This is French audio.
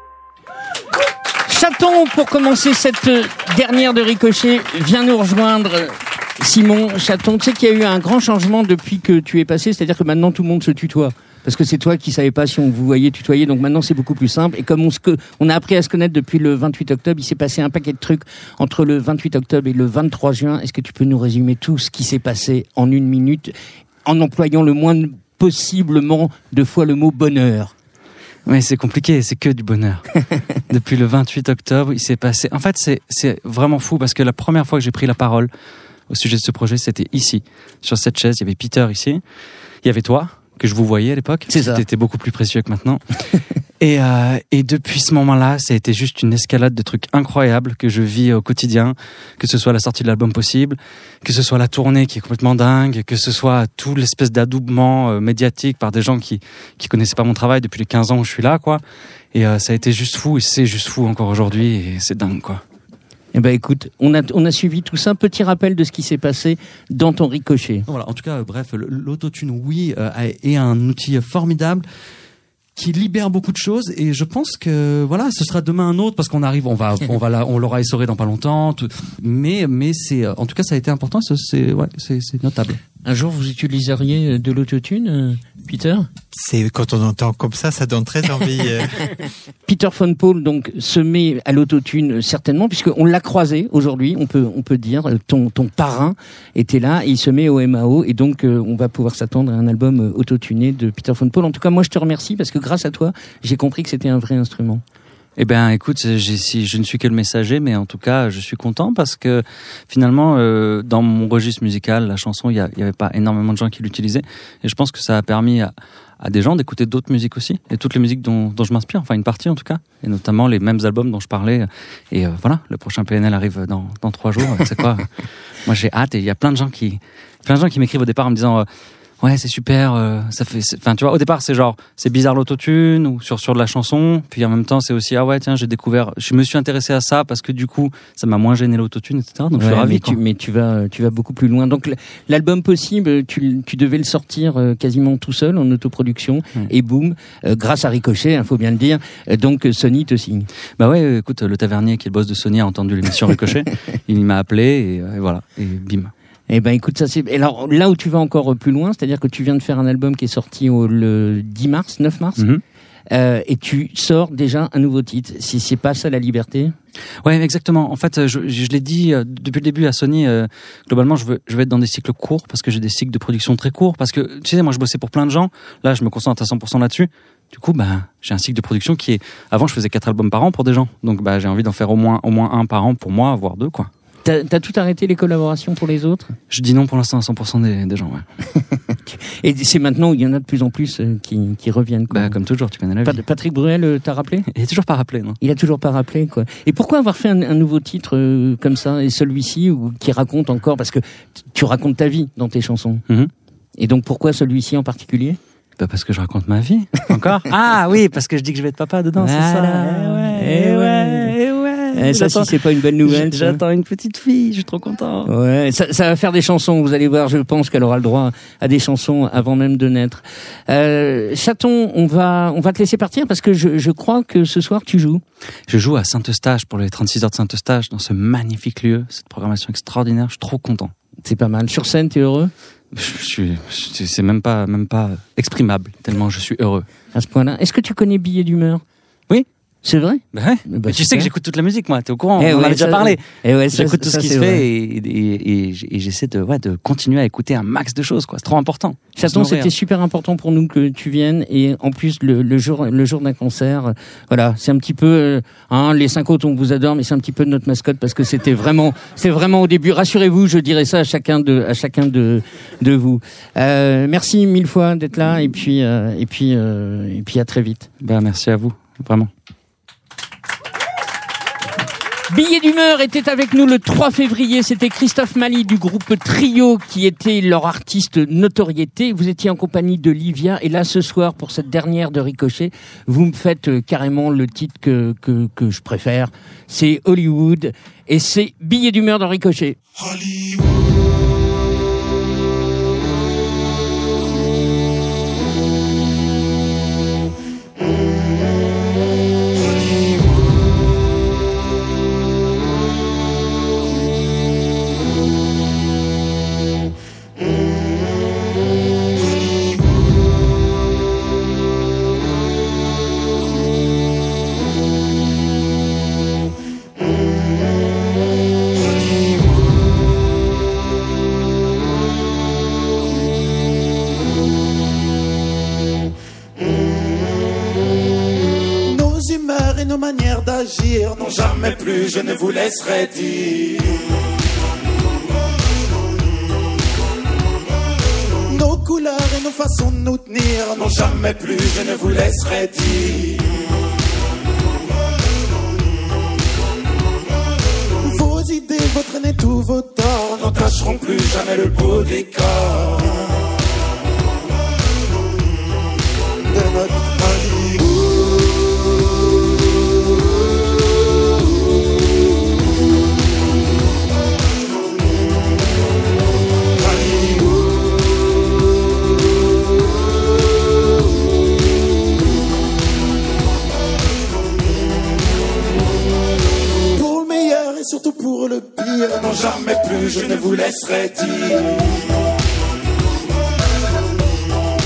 Chaton, pour commencer cette dernière de Ricochet, viens nous rejoindre. Simon Chaton, tu sais qu'il y a eu un grand changement depuis que tu es passé, c'est-à-dire que maintenant tout le monde se tutoie. parce que c'est toi qui savais pas si on vous voyait tutoyer, donc maintenant c'est beaucoup plus simple. Et comme on, on a appris à se connaître depuis le 28 octobre, il s'est passé un paquet de trucs entre le 28 octobre et le 23 juin. Est-ce que tu peux nous résumer tout ce qui s'est passé en une minute, en employant le moins possiblement de fois le mot bonheur? Oui, c'est compliqué, c'est que du bonheur. Depuis le 28 octobre, il s'est passé. En fait, c'est vraiment fou parce que la première fois que j'ai pris la parole au sujet de ce projet, c'était ici, sur cette chaise. Il y avait Peter ici, il y avait toi, que je vous voyais à l'époque. C'est ça. C'était beaucoup plus précieux que maintenant. et, euh, et depuis ce moment-là, ça a été juste une escalade de trucs incroyables que je vis au quotidien, que ce soit la sortie de l'album possible, que ce soit la tournée qui est complètement dingue, que ce soit tout l'espèce d'adoubement euh, médiatique par des gens qui qui connaissaient pas mon travail depuis les 15 ans où je suis là, quoi. Et euh, ça a été juste fou, et c'est juste fou encore aujourd'hui, et c'est dingue, quoi. Eh ben écoute, on a, on a suivi tout ça. Petit rappel de ce qui s'est passé dans ton ricochet. Voilà, en tout cas, euh, bref, l'autotune, oui, euh, est un outil formidable qui libère beaucoup de choses et je pense que voilà ce sera demain un autre parce qu'on arrive on va on va la- on l'aura essoré dans pas longtemps tout- mais mais c'est euh, en tout cas ça a été important c'est ouais c'est c'est notable Un jour, vous utiliseriez de l'autotune, euh, Peter? C'est quand on entend comme ça, ça donne très envie. euh. Peter von Paul donc se met à l'autotune euh, certainement puisqu'on l'a croisé aujourd'hui on peut on peut dire euh, ton ton parrain était là et il se met au MAO et donc euh, on va pouvoir s'attendre à un album euh, autotuné de Peter von Paul en tout cas moi je te remercie parce que grâce à toi j'ai compris que c'était un vrai instrument Eh ben, écoute, si, je ne suis que le messager, mais en tout cas, je suis content parce que finalement, euh, dans mon registre musical, la chanson, il y, a- il y avait pas énormément de gens qui l'utilisaient, et je pense que ça a permis à, à des gens d'écouter d'autres musiques aussi, et toutes les musiques dont, dont je m'inspire, enfin une partie en tout cas, et notamment les mêmes albums dont je parlais. Et euh, voilà, le prochain PNL arrive dans, dans trois jours. C'est quoi? Moi, j'ai hâte, et il y a plein de gens qui, plein de gens qui m'écrivent au départ en me disant. euh, Ouais, c'est super. euh, ça fait. Enfin, tu vois, au départ, c'est genre, c'est bizarre l'autotune ou sur sur de la chanson. Puis en même temps, c'est aussi ah ouais, tiens, j'ai découvert. Je me suis intéressé à ça parce que du coup, ça m'a moins gêné l'autotune, etc. Donc je suis ravi. mais, tu, mais tu vas, tu vas beaucoup plus loin. Donc l'album possible, tu, tu devais le sortir euh, quasiment tout seul en autoproduction Ouais. et boum, euh, grâce à Ricochet, il faut bien le dire. euh, donc euh, Sony te signe. Bah ouais, écoute, le tavernier qui est le boss de Sony a entendu l'émission Ricochet. il m'a appelé et, et voilà, et bim. Eh ben écoute, ça c'est. et Alors là où tu vas encore plus loin, c'est-à-dire que tu viens de faire un album qui est sorti au, le 10 mars, 9 mars, Mhm. euh, et tu sors déjà un nouveau titre. Si c'est pas ça la liberté? Ouais, exactement. En fait, euh, je, je l'ai dit euh, depuis le début à Sony. euh, globalement, je veux, je veux être dans des cycles courts parce que j'ai des cycles de production très courts. Parce que tu sais, moi, je bossais pour plein de gens. Là, je me concentre à 100% là-dessus. Du coup, bah, j'ai un cycle de production qui est. Avant, je faisais quatre albums par an pour des gens. Donc, bah, j'ai envie d'en faire au moins, au moins un par an pour moi, voire deux, quoi. T'as as tout arrêté les collaborations pour les autres? Je dis non pour l'instant à 100% des, des gens. Ouais. Et c'est maintenant où il y en a de plus en plus euh, qui, qui reviennent. Quoi. Bah, comme toujours, tu connais la vie. Pat- Patrick Bruel euh, t'a rappelé? Il est toujours pas rappelé, non Il a toujours pas rappelé quoi. Et pourquoi avoir fait un, un nouveau titre euh, comme ça? Et celui-ci ou qui raconte encore? Parce que tu racontes ta vie dans tes chansons. Mhm. Et donc pourquoi celui-ci en particulier? Bah, parce que je raconte ma vie. Encore Ah oui, parce que je dis que je vais être papa dedans, c'est ça. Eh ouais, eh ouais, eh ouais. Eh, ça si c'est pas une bonne nouvelle. J'attends une petite fille, je suis trop content. Ouais, ça, ça va faire des chansons. Vous allez voir, je pense qu'elle aura le droit à des chansons avant même de naître. Euh, Chaton, on va, on va te laisser partir parce que je, je crois que ce soir tu joues. Je joue à Saint-Eustache pour les 36 heures de Saint-Eustache dans ce magnifique lieu, cette programmation extraordinaire. Je suis trop content. C'est pas mal. Sur scène, t'es heureux? Je suis, je- c'est même pas, même pas exprimable tellement je suis heureux. à ce point-là. Est-ce que tu connais Billet d'humeur? C'est vrai Bah ouais. Bah, Mais tu sais que j'écoute toute la musique, moi. T'es au courant Eh On en a déjà ça- parlé. Eh ouais, J'écoute tout ça, ce qui se vrai. fait et, et, et, et j'essaie de, ouais, de continuer à écouter un max de choses. quoi. C'est trop important. Chaton, c'était super important pour nous que tu viennes et en plus le, le jour le jour d'un concert, voilà, c'est un petit peu euh, hein, les cinq autres on vous adore mais c'est un petit peu notre mascotte parce que c'était vraiment c'est vraiment au début. Rassurez-vous, je dirais ça à chacun de à chacun de de vous. Euh, merci mille fois d'être là et puis euh, et puis euh, et puis à très vite. Bah, merci à vous. Vraiment. Billet d'humeur était avec nous le 3 février. C'était Christophe Mali du groupe Trio qui était leur artiste notoriété. Vous étiez en compagnie de Livia. Et là, ce soir, pour cette dernière de Ricochet, vous me faites euh, carrément le titre que, que, je préfère. C'est Hollywood. Et c'est Billet d'humeur de Ricochet. et Non, jamais plus je ne vous laisserai dire. Nos couleurs et nos façons de nous tenir. Non, jamais plus je ne vous laisserai dire. Vos idées, votre nez, tous vos torts n'entacheront plus jamais le beau décor. De notre surtout pour le pire, non jamais plus je ne vous laisserai dire.